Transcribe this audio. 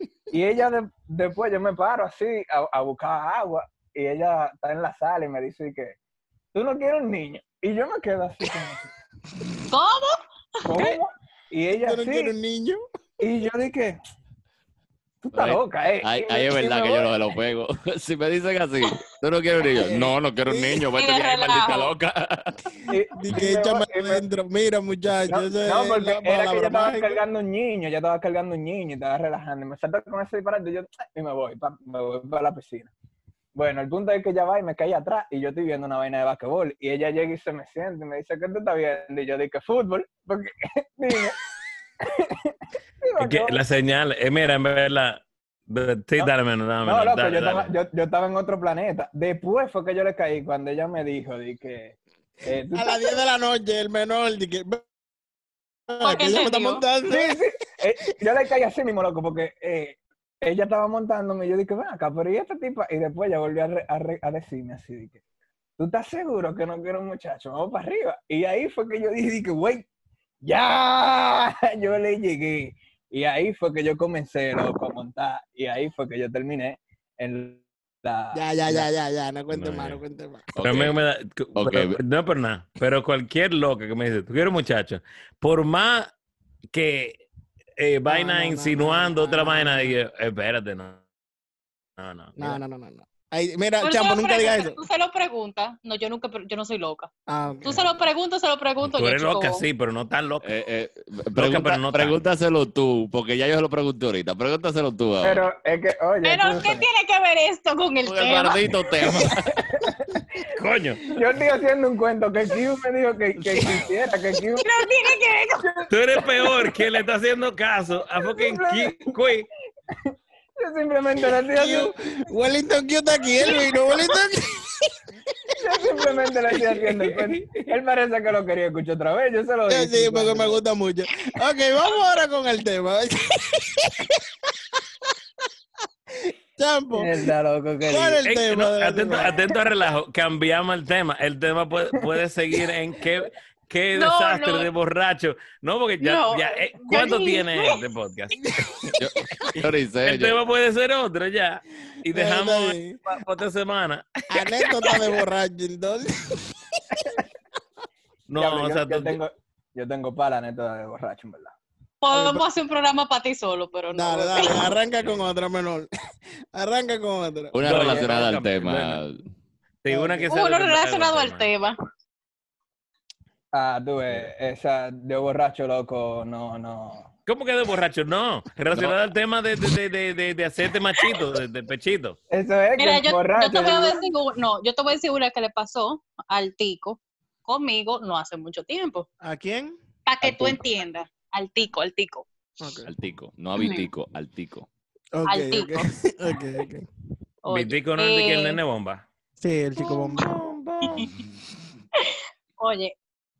Y ella, de- después yo me paro así a, a buscar agua y ella está en la sala y me dice que, tú no quieres un niño. Y yo me quedo así ¿Cómo? como, ¿cómo? Y ella Yo no quiero así, un niño. y yo dije, tú estás Ay, loca, eh. Ahí, Y me- ahí es y me verdad que voy. yo no me lo pego. Si me dicen así, tú no quieres un niño. No, no quiero un niño. Vete de de ahí, maldita relajo. loca. Y- y me Dije, voy, échame y me- adentro. Mira, No, muchachos, esa no, es porque la era que yo palabra estaba mágica. cargando un niño, yo estaba cargando un niño y estaba relajando. Y me salto con ese disparate y yo, y me voy, pa- me voy para la piscina. Bueno, el punto es que ella va y me cae atrás y yo estoy viendo una vaina de basquetbol. Y ella llega y se me siente y me dice, ¿qué tú estás viendo? Y yo dije, fútbol. Porque, dime. Es que la señal, eh, mira, en verdad, sí, dale menos, dale No, menos, loco, dale, yo, estaba, dale. yo, yo estaba en otro planeta. Después fue que yo le caí cuando ella me dijo, di que... eh, tú A las 10 de la noche, el menor, dije, "Ve- ¿Por qué que ella me está entendió? montando. Sí, sí. Eh, yo le caí así mismo, loco, porque eh, ella estaba montándome y yo dije, ven acá, pero ¿y esta tipa? Y después ella volvió a, re- a re- a decirme así, dije, ¿tú estás seguro que no quiero un muchacho? Vamos para arriba. Y ahí fue que yo dije, dije, güey, ya, yo le llegué. Y ahí fue que yo comencé, loco, a montar. Y ahí fue que yo terminé en la... Ya, ya, ya, ya, ya, no cuente No, más, ya. no cuente más. Pero a mí me da- pero- no, pero nada. Pero cualquier loca que me dice, tú quieres muchacha, por más que eh, vaina no, no, insinuando no, otra no, vaina, no. digo, espérate, no. No, no. No, no, no, no. no. Ahí, mira, Tú se Champo, lo nunca digas preguntas, eso. Tú se lo preguntas. No, yo nunca, yo no soy loca. Ah, ok. Tú se lo preguntas, se lo pregunto. Tú yo, eres chico, loca, vos. sí, pero no tan loca. Eh, eh, pregunta- pero no tanto. pregúntaselo tú, porque ya yo se lo pregunté ahorita. Pregúntaselo tú ahora. Pero es que, oye, Pero, ¿qué escúchame, tiene que ver esto con el Con el tema? maldito tema. Coño, yo estoy haciendo un cuento que Q me dijo que, que quisiera, que Q... No tiene que ver con... tú eres peor que le está haciendo caso a fucking Ki- Kui. Yo simplemente le estoy haciendo... Q, Wellington Q está aquí, él vino, Wellington Q. Yo simplemente le estoy haciendo el cuento. Él parece que lo quería escuchar otra vez. Yo se lo dije. Sí, Eh, sí, porque me gusta mucho. Ok, vamos ahora con el tema. Champo, Mierda, loco, querido. ¿cuál es el Ey, no, tema? de la atento, semana? atento al relajo, cambiamos el tema. El tema puede, puede seguir en qué, qué No, desastre no. de borracho. No, porque ya, No, ya, eh, yo ¿cuánto ni- tiene este podcast? Yo, yo ni sé, El yo- tema pues, puede ser otro ya. Y Está dejamos bien. para otra semana. Anécdota de borracho, entonces. No, Diablo, o yo, sea, yo tú- tengo, yo tengo pala neta de borracho, en verdad. Podemos hacer un programa para ti solo, pero no. Dale, dale, arranca con otra menor. Arranca con otra. una No, yo- relacionada al bueno. tema. sí, una que sea Uno de- relacionado al tema. Ah, tú ves, esa de borracho, loco, no, no. ¿Cómo que de borracho? No, relacionado al tema de, de, de, de, de- de hacerte machito, de, de pechito. Eso es Mira, que yo, es borracho. yo te voy a yo- decir, un- no, yo te voy a decir una que le pasó al tico conmigo no hace mucho tiempo. ¿A quién? Para que Al tú Tico. entiendas. Al tico, al tico. Ok, Al tico, no a Vitico, al tico. ok, Al ok. tico. Ok, ok. Oye, Vitico no es de que el eh, nene bomba. Sí, el chico bomba. Oye,